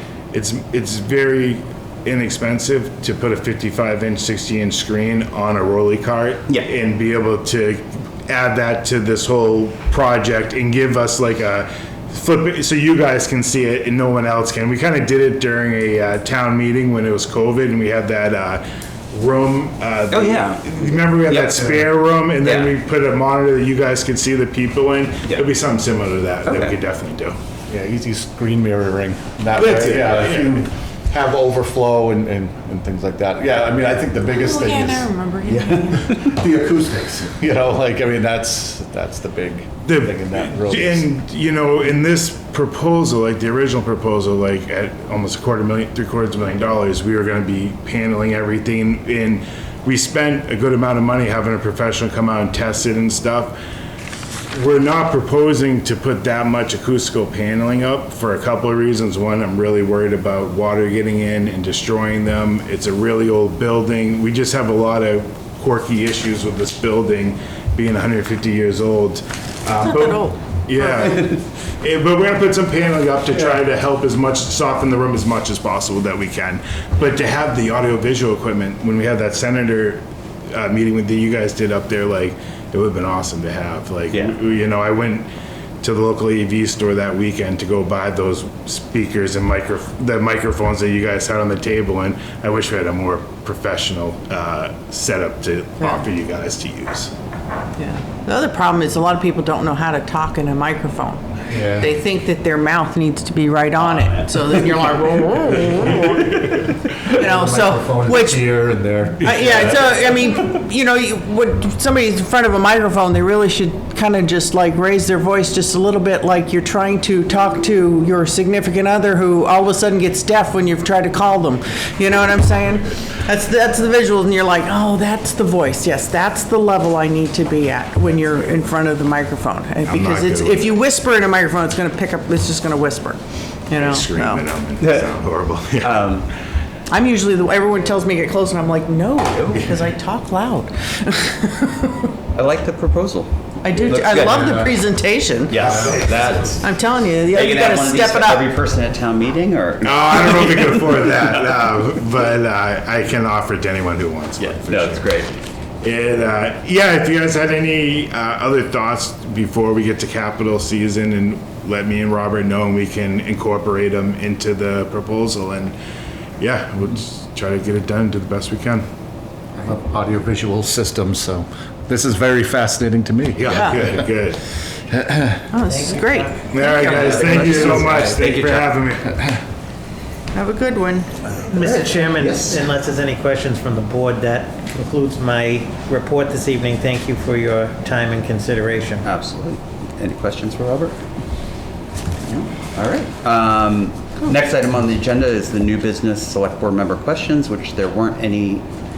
it's, it's very inexpensive to put a 55 inch, 60 inch screen on a rolly cart. Yeah. And be able to add that to this whole project and give us like a flip, it so you guys can see it and no one else can. We kind of did it during a uh, town meeting when it was COVID and we had that uh, room. uh, Oh, yeah. Remember we had Yeah. that spare room and then Yeah. we put a monitor that you guys could see the people in? Yeah. It'd be something similar to that, that we Okay. could definitely do. Yeah, easy screen mirroring. That That's way, it, yeah. yeah, if you have overflow and, and, and things like that. Yeah, I mean, I think the biggest Oh, thing yeah, is I remember him. the acoustics. You know, like I mean, that's that's the big The- thing in that room. And, you know, in this proposal, like the original proposal, like at almost a quarter million, three quarters of a million dollars, we were gonna be paneling everything and we spent a good amount of money having a professional come out and test it and stuff. We're not proposing to put that much acoustical paneling up for a couple of reasons. One, I'm really worried about water getting in and destroying them. It's a really old building. We just have a lot of quirky issues with this building being 150 years old. Uh, It's not that old. Yeah. Eh, But we're gonna put some paneling up to try to help as much, soften the room as much as possible that we can. But to have the audio-visual equipment, when we had that senator uh, meeting with you guys did up there, like, it would've been awesome to have, like, Yeah. w- you know, I went to the local AV store that weekend to go buy those speakers and micro, the microphones that you guys had on the table, and I wish we had a more professional uh, setup to offer you guys to use. Yeah. The other problem is a lot of people don't know how to talk in a microphone. Yeah. They think that their mouth needs to be right on it, so then you're like, "Whoa, whoa, whoa, whoa." you know, so, which, uh, here and there. yeah, so, I mean, you know, you- when somebody's in front of a microphone, they really should kind of just like raise their voice just a little bit, like you're trying to talk to your significant other who all of a sudden gets deaf when you've tried to call them, you know what I'm saying? That's, that's the visuals, and you're like, oh, that's the voice, yes, that's the level I need to be at when you're in front of the microphone. And I'm not Because it's, good with if you whisper in a microphone, it's gonna pick up, it's just gonna whisper, you know? Scream so. at them, and it sound horrible. Yeah. I'm usually the everyone tells me to get close, and I'm like, no, because I talk loud. I like the proposal. I do. Looks I good. love the presentation. Yes, that's. I'm telling you, yeah, Are you you gonna have gotta one of these step for it up. every person at town meeting or? No, I don't know if we can afford that, uh, but uh, I can offer it to anyone who wants one. Yeah, for no, sure. it's great. And uh, yeah, if you guys had any uh, other thoughts before we get to capital season, and let me and Robert know, and we can incorporate them into the proposal. And yeah, we'll just try to get it done, do the best we can. Audiovisual systems. So this is very fascinating to me. Yeah, good, good. Oh, this is great. All right, guys, thank you so much. Thank Thank you you, for Chuck. having me. Have a good one. Mr. Chairman, Yes. unless there's any questions from the board, that concludes my report this evening. Thank you for your time and consideration. Absolutely. Any questions for Robert? No? All right. Um, Next item on the agenda is the new business select board member questions, which there weren't any